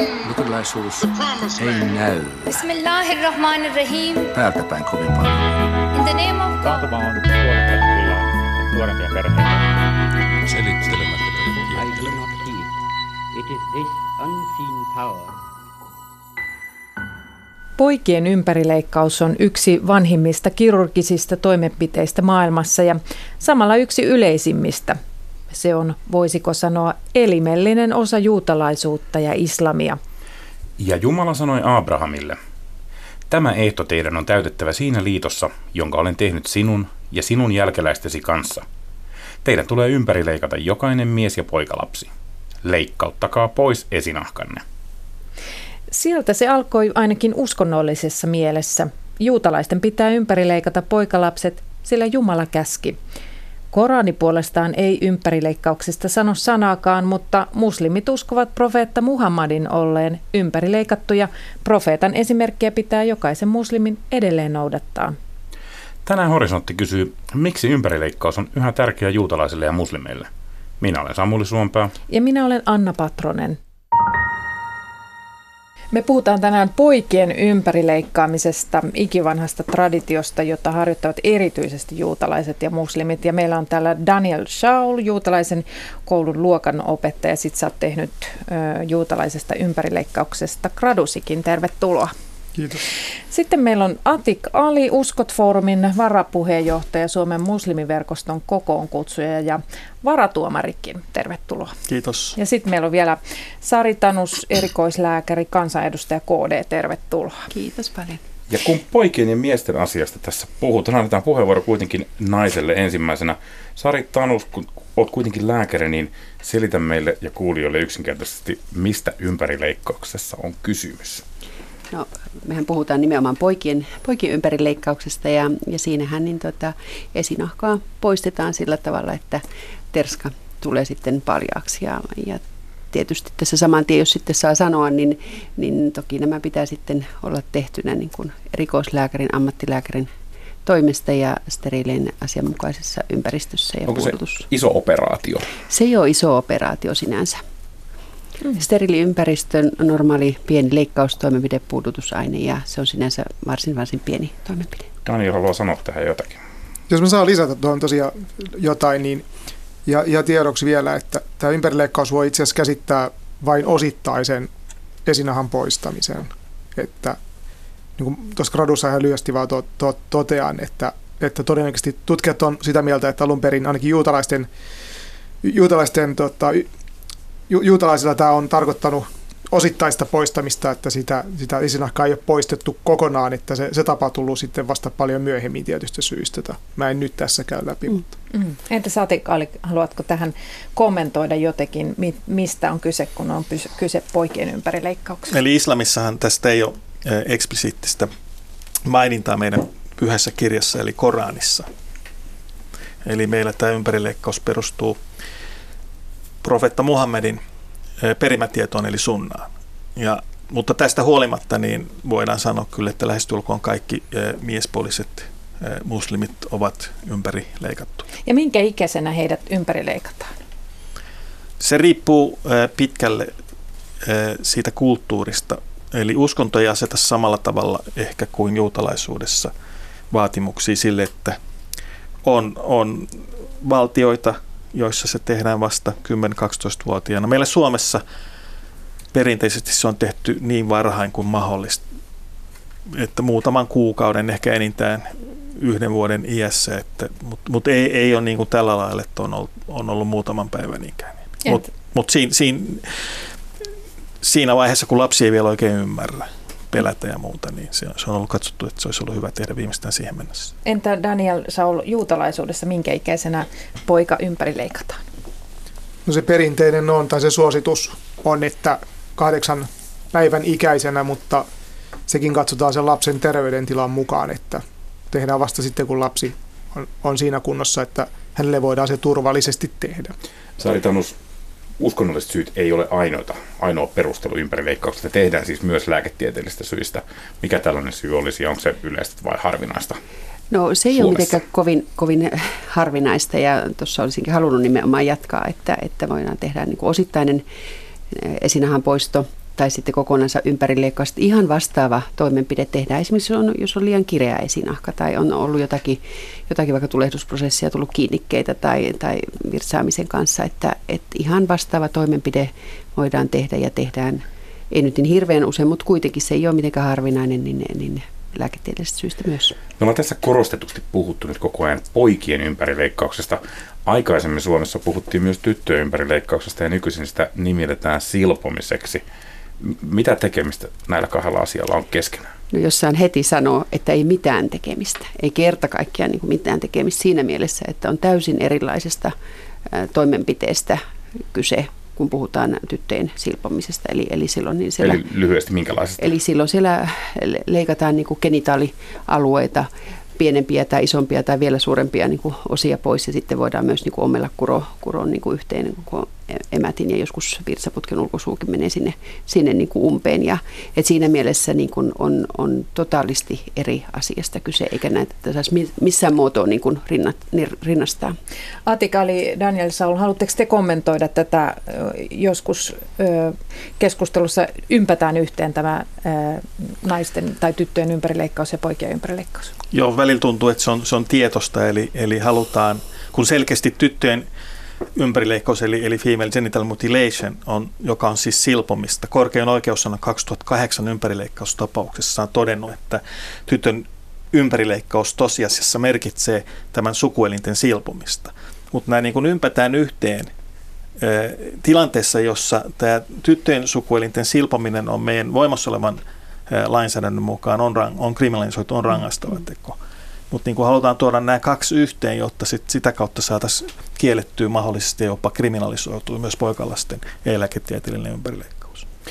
Luterilaisuus ei näy Bismillahirrahmanirrahim. päältä päin kovin paljon. In the name of God. Taantuma on nuorempia perheitä. Selittelemättä I kaikkia. do not heed. It is this unseen power Poikien ympärileikkaus on yksi vanhimmista kirurgisista toimenpiteistä maailmassa ja samalla yksi yleisimmistä. Se on, voisiko sanoa, elimellinen osa juutalaisuutta ja islamia. Ja Jumala sanoi Abrahamille, Tämä ehto teidän on täytettävä siinä liitossa, jonka olen tehnyt sinun ja sinun jälkeläistesi kanssa. Teidän tulee ympärileikata jokainen mies ja poikalapsi. Leikkauttakaa pois esinahkanne. Sieltä se alkoi ainakin uskonnollisessa mielessä. Juutalaisten pitää ympärileikata poikalapset, sillä Jumala käski. Korani puolestaan ei ympärileikkauksesta sano sanaakaan, mutta muslimit uskovat profeetta Muhammadin olleen ympärileikattuja. Profeetan esimerkkiä pitää jokaisen muslimin edelleen noudattaa. Tänään Horisontti kysyy, miksi ympärileikkaus on yhä tärkeä juutalaisille ja muslimeille. Minä olen Samuli Suompää. Ja minä olen Anna Patronen. Me puhutaan tänään poikien ympärileikkaamisesta, ikivanhasta traditiosta, jota harjoittavat erityisesti juutalaiset ja muslimit. Ja meillä on täällä Daniel Shaul, juutalaisen koulun luokan opettaja. Sitten sä oot tehnyt ö, juutalaisesta ympärileikkauksesta gradusikin. Tervetuloa. Kiitos. Sitten meillä on Atik Ali, Uskot-foorumin varapuheenjohtaja, Suomen muslimiverkoston kokoonkutsuja ja varatuomarikin. Tervetuloa. Kiitos. Ja sitten meillä on vielä Sari Tanus, erikoislääkäri, kansanedustaja KD. Tervetuloa. Kiitos paljon. Ja kun poikien ja miesten asiasta tässä puhutaan, annetaan puheenvuoro kuitenkin naiselle ensimmäisenä. Sari Tanus, kun olet kuitenkin lääkäri, niin selitä meille ja kuulijoille yksinkertaisesti, mistä ympärileikkauksessa on kysymys. No, mehän puhutaan nimenomaan poikien, poikien ympärileikkauksesta ja, ja siinähän niin tota, esinahkaa poistetaan sillä tavalla, että terska tulee sitten paljaaksi ja, ja tietysti tässä saman tien, jos sitten saa sanoa, niin, niin toki nämä pitää sitten olla tehtynä niin kuin erikoislääkärin, ammattilääkärin toimesta ja steriilien asianmukaisessa ympäristössä ja Onko se iso operaatio? Se ei ole iso operaatio sinänsä. Mm. Steriiliympäristön normaali pieni leikkaustoimenpide, puudutusaine ja se on sinänsä varsin varsin pieni toimenpide. Daniel haluaa sanoa tähän jotakin. Jos mä saan lisätä tuohon tosiaan jotain, niin ja, ja tiedoksi vielä, että tämä ympärileikkaus voi itse asiassa käsittää vain osittaisen esinahan poistamisen. Että niin kuin tuossa gradussa ihan lyhyesti vaan to, to, totean, että, että todennäköisesti tutkijat on sitä mieltä, että alun perin ainakin juutalaisten, juutalaisten tota, ju, juutalaisilla tämä on tarkoittanut osittaista poistamista, että sitä, sitä esinahkaa ei ole poistettu kokonaan, että se, se tapa tullut sitten vasta paljon myöhemmin tietystä syistä. jota Mä en nyt tässä käy läpi. Mm. Mutta. Mm. Entä Sati, haluatko tähän kommentoida jotenkin, mistä on kyse, kun on kyse poikien ympärileikkauksesta? Eli islamissahan tästä ei ole eksplisiittistä mainintaa meidän pyhässä kirjassa, eli Koranissa. Eli meillä tämä ympärileikkaus perustuu profetta Muhammedin perimätietoon eli sunnaan. Ja, mutta tästä huolimatta niin voidaan sanoa kyllä, että lähestulkoon kaikki miespuoliset muslimit ovat ympäri leikattuja. Ja minkä ikäisenä heidät ympäri leikataan? Se riippuu pitkälle siitä kulttuurista. Eli uskonto ei aseta samalla tavalla ehkä kuin juutalaisuudessa vaatimuksia sille, että on, on valtioita, joissa se tehdään vasta 10-12-vuotiaana. Meillä Suomessa perinteisesti se on tehty niin varhain kuin mahdollista, että muutaman kuukauden, ehkä enintään yhden vuoden iässä, mutta mut ei, ei ole niin kuin tällä lailla, että on ollut, on ollut muutaman päivän ikään. Mutta mut siinä, siinä, siinä vaiheessa, kun lapsi ei vielä oikein ymmärrä, pelätä ja muuta, niin se, se on ollut katsottu, että se olisi ollut hyvä tehdä viimeistään siihen mennessä. Entä Daniel Saul, juutalaisuudessa minkä ikäisenä poika ympärileikataan? No se perinteinen on, tai se suositus on, että kahdeksan päivän ikäisenä, mutta sekin katsotaan sen lapsen terveydentilan mukaan, että tehdään vasta sitten, kun lapsi on, on siinä kunnossa, että hänelle voidaan se turvallisesti tehdä. Sari Tanus, uskonnolliset syyt ei ole ainoita, ainoa perustelu ympärileikkauksesta. Tehdään siis myös lääketieteellisistä syistä. Mikä tällainen syy olisi ja onko se yleistä vai harvinaista? No se ei Suomessa? ole mitenkään kovin, kovin harvinaista ja tuossa olisinkin halunnut nimenomaan jatkaa, että, että voidaan tehdä niin kuin osittainen eh, esinahan poisto tai sitten kokonansa ympärileikkaus. Ihan vastaava toimenpide tehdään. Esimerkiksi on, jos on liian kireä esinahka tai on ollut jotakin, jotakin vaikka tulehdusprosessia, tullut kiinnikkeitä tai, tai virtsaamisen kanssa, että, että ihan vastaava toimenpide voidaan tehdä ja tehdään, ei nyt niin hirveän usein, mutta kuitenkin se ei ole mitenkään harvinainen, niin, niin lääketieteellisestä syystä myös. Me ollaan tässä korostetusti puhuttu nyt koko ajan poikien ympärileikkauksesta. Aikaisemmin Suomessa puhuttiin myös tyttöjen ympärileikkauksesta ja nykyisin sitä nimitetään silpomiseksi. Mitä tekemistä näillä kahdella asialla on keskenään? No jossain heti sanoo, että ei mitään tekemistä, ei kerta kaikkiaan niin mitään tekemistä siinä mielessä, että on täysin erilaisesta toimenpiteestä kyse, kun puhutaan tyttöjen silpomisesta. Eli, eli, silloin, niin siellä, Eli lyhyesti minkälaisesta? eli silloin siellä le- leikataan niin kuin genitaalialueita, pienempiä tai isompia tai vielä suurempia niin kuin osia pois ja sitten voidaan myös niin kuin omella kuro, kuron niin kuin yhteen niin kuin emätin ja joskus virtsaputken ulkosuukin menee sinne, sinne niin kuin umpeen. Ja, et siinä mielessä niin kuin on, on totaalisti eri asiasta kyse, eikä näitä että saisi missään muotoa niin kuin rinnat, rinnastaa. Atika eli Daniel Saul, haluatteko te kommentoida tätä joskus keskustelussa ympätään yhteen tämä naisten tai tyttöjen ympärileikkaus ja poikien ympärileikkaus? Joo, välillä tuntuu, että se on, se on tietosta, eli, eli halutaan, kun selkeästi tyttöjen ympärileikkaus, eli, eli female genital mutilation, on, joka on siis silpomista. Korkein oikeus on 2008 ympärileikkaustapauksessa on todennut, että tytön ympärileikkaus tosiasiassa merkitsee tämän sukuelinten silpomista. Mutta nämä niin ympätään yhteen tilanteessa, jossa tämä tyttöjen sukuelinten silpominen on meidän voimassa olevan lainsäädännön mukaan on, on kriminalisoitu, on rangaistava teko. Mutta niin kuin halutaan tuoda nämä kaksi yhteen, jotta sit sitä kautta saataisiin kiellettyä mahdollisesti jopa kriminalisoitua myös poikalasten eläketieteellinen ympärileikkaus.